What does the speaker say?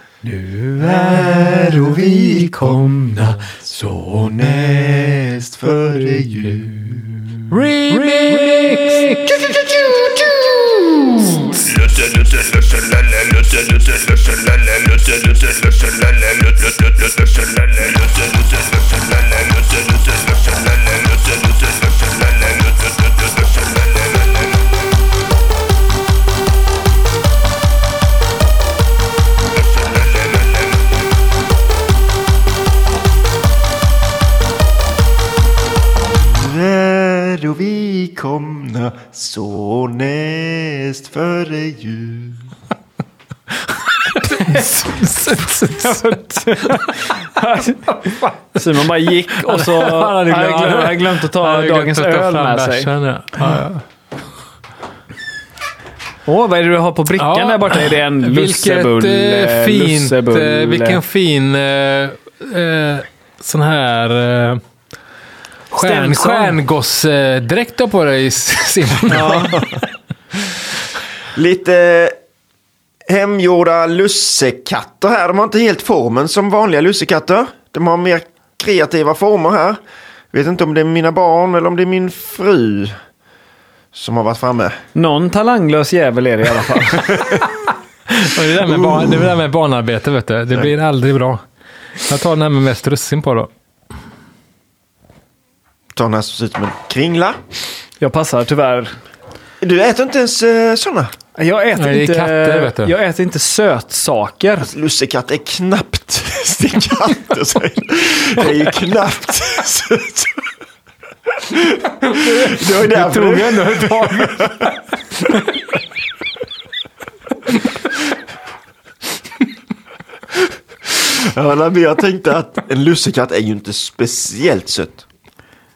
Nu är vi komna så näst före jul. Remix! När och vi komna så näst före jul. Simon bara gick och så Han hade glömt- han glömt, han glömt att ta dagens öl med sig. Bärsen, ja. Åh, vad är det du har på brickan Ja. där borta? Är det en Vilket lussebulle? eh, fint, lussebulle? eh, vilken fin eh, eh, sån här eh, stjärn, Stenson. stjärngossdräkt du har på dig Simon. Lite hemgjorda lussekatter här. De har inte helt formen som vanliga lussekatter. De har mer kreativa former här. Vet inte om det är mina barn eller om det är min fru som har varit framme. Någon talanglös jävel är det i alla fall. Och det, där med barn, det där med barnarbete vet du, det blir aldrig bra. Jag tar den här med mest russin på då. Ta den här som ser ut som en kringla. Jag passar tyvärr. Du äter inte ens eh, sådana. Jag äter, Nej, det är inte, katter, vet du. jag äter inte sötsaker. Lussekatt är knappt stickant. och så- Det är ju knappt. Det var ju därför du ändå ett tag. Ja, nej, men jag tänkte att en lussekatt är ju inte speciellt sött.